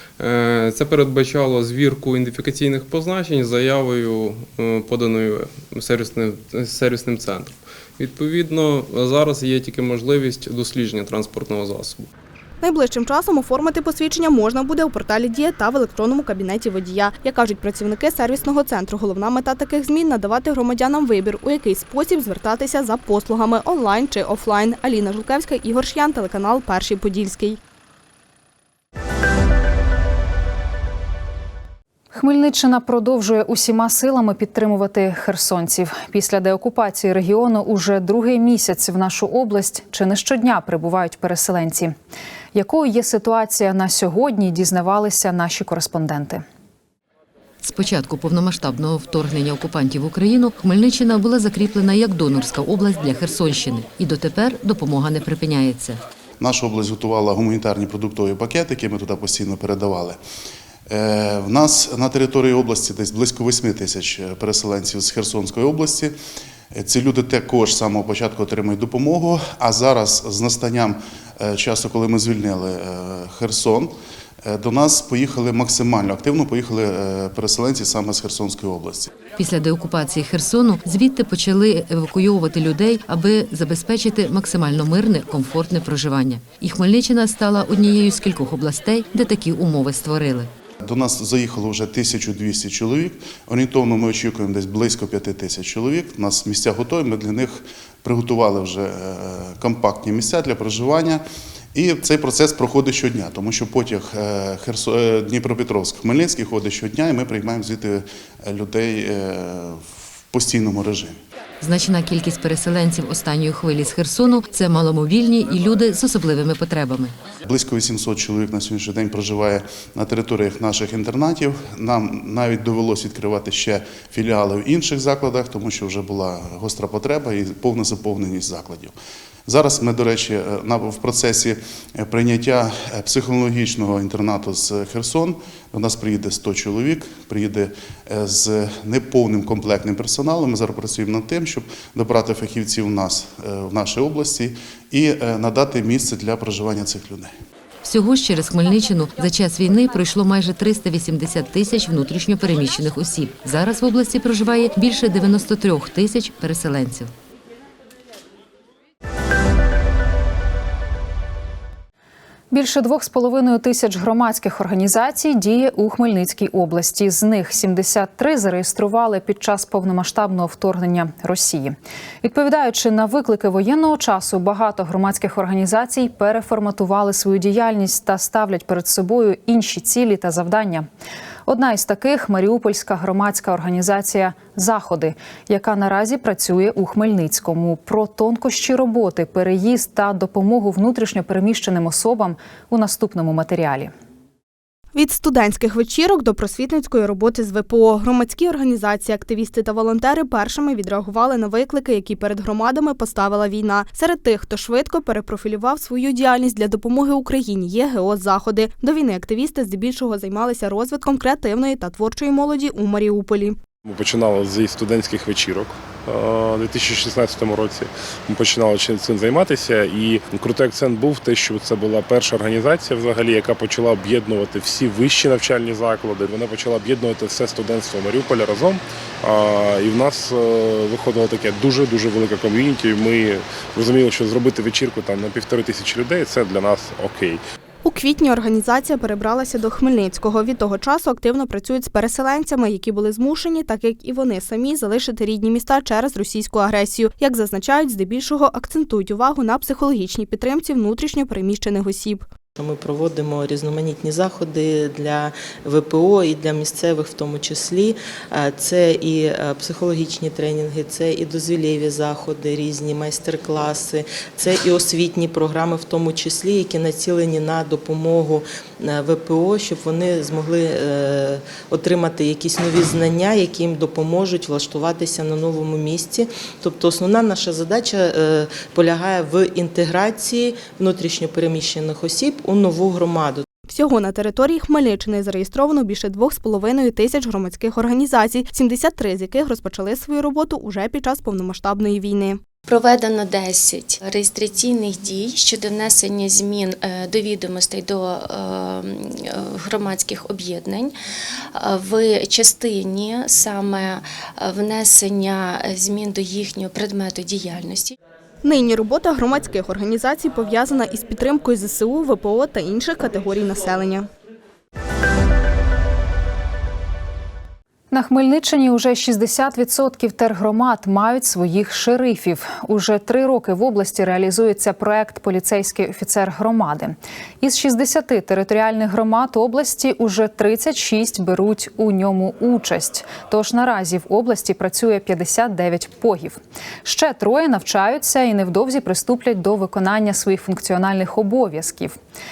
Це передбачало звірку ідентифікаційних позначень з заявою, поданою сервісним, сервісним центром. Відповідно, зараз є тільки можливість дослідження транспортного засобу. Найближчим часом оформити посвідчення можна буде у порталі Дія та в електронному кабінеті водія. Як кажуть працівники сервісного центру, головна мета таких змін надавати громадянам вибір, у який спосіб звертатися за послугами онлайн чи офлайн. Аліна Жулкевська, Ігор Ш'ян, телеканал Перший Подільський. Хмельниччина продовжує усіма силами підтримувати херсонців. Після деокупації регіону уже другий місяць в нашу область чи не щодня прибувають переселенці. Якою є ситуація на сьогодні, дізнавалися наші кореспонденти. З початку повномасштабного вторгнення окупантів в Україну Хмельниччина була закріплена як донорська область для Херсонщини, і дотепер допомога не припиняється. Наша область готувала гуманітарні продуктові пакети, які ми туди постійно передавали. Е, В нас на території області десь близько 8 тисяч переселенців з Херсонської області. Е, Ці люди також з самого початку отримують допомогу. А зараз, з настанням е, часу, коли ми звільнили е, Херсон, е, до нас поїхали максимально активно. Поїхали е, переселенці саме з Херсонської області. Після деокупації Херсону звідти почали евакуйовувати людей, аби забезпечити максимально мирне, комфортне проживання. І Хмельниччина стала однією з кількох областей, де такі умови створили. До нас заїхало вже 1200 чоловік. Орієнтовно ми очікуємо десь близько 5 тисяч чоловік. У нас місця готові. Ми для них приготували вже е, компактні місця для проживання. І цей процес проходить щодня, тому що потяг е, е, Дніпропетровськ-Хмельницький ходить щодня, і ми приймаємо звідти людей в постійному режимі. Значна кількість переселенців останньої хвилі з Херсону це маломобільні і люди з особливими потребами. Близько 800 чоловік на сьогоднішній день проживає на територіях наших інтернатів. Нам навіть довелось відкривати ще філіали в інших закладах, тому що вже була гостра потреба і повна заповненість закладів. Зараз ми, до речі, е, в процесі е, прийняття е, психологічного інтернату з Херсон. До нас приїде 100 чоловік, приїде з неповним комплектним персоналом. Ми зараз працюємо над тим, щоб добрати фахівців у нас в нашій області і надати місце для проживання цих людей. Всього ж через Хмельниччину за час війни пройшло майже 380 тисяч внутрішньо переміщених осіб. Зараз в області проживає більше 93 тисяч переселенців. Більше двох з половиною тисяч громадських організацій діє у Хмельницькій області. З них 73 зареєстрували під час повномасштабного вторгнення Росії. Відповідаючи на виклики воєнного часу, багато громадських організацій переформатували свою діяльність та ставлять перед собою інші цілі та завдання. Одна із таких Маріупольська громадська організація Заходи, яка наразі працює у Хмельницькому. Про тонкощі роботи, переїзд та допомогу внутрішньо переміщеним особам у наступному матеріалі. Від студентських вечірок до просвітницької роботи з ВПО громадські організації, активісти та волонтери першими відреагували на виклики, які перед громадами поставила війна. Серед тих, хто швидко перепрофілював свою діяльність для допомоги Україні, є ГО заходи. До війни активісти здебільшого займалися розвитком креативної та творчої молоді у Маріуполі. Ми починали зі студентських вечірок е, у 2016 році. Ми починали цим займатися, і крутий акцент був те, що це була перша організація, взагалі, яка почала об'єднувати всі вищі навчальні заклади. Вона почала об'єднувати все студентство Маріуполя разом. І в нас е, виходило таке дуже дуже велике ком'юніті. Ми розуміли, що зробити вечірку там на півтори тисячі людей це для нас окей. У квітні організація перебралася до Хмельницького. Від того часу активно працюють з переселенцями, які були змушені, так як і вони самі, залишити рідні міста через російську агресію. Як зазначають, здебільшого акцентують увагу на психологічній підтримці внутрішньо переміщених осіб. Ми проводимо різноманітні заходи для ВПО і для місцевих, в тому числі. Е, Це і е, психологічні тренінги, це і дозвілєві заходи, різні майстер-класи, це і освітні програми, в тому числі, які націлені на допомогу е, ВПО, щоб вони змогли отримати якісь нові знання, які їм допоможуть влаштуватися на новому місці. Тобто, основна наша задача полягає в інтеграції внутрішньопереміщених осіб у нову громаду. Всього на території Хмельниччини зареєстровано більше 2,5 тисяч громадських організацій, 73 з яких розпочали свою роботу уже під час повномасштабної війни. Проведено 10 реєстраційних дій щодо внесення змін е, до відомостей до е, громадських об'єднань. В частині саме е, внесення змін до їхнього предмету діяльності. Нині робота громадських організацій пов'язана із підтримкою ЗСУ, ВПО та інших категорій населення. На Хмельниччині уже 60% тергромад мають своїх шерифів. Уже три роки в області реалізується проект Поліцейський офіцер громади. Із 60 територіальних громад області уже 36 беруть у ньому участь. Тож наразі в області працює 59 погів. Ще троє навчаються і невдовзі приступлять до виконання своїх функціональних обов'язків.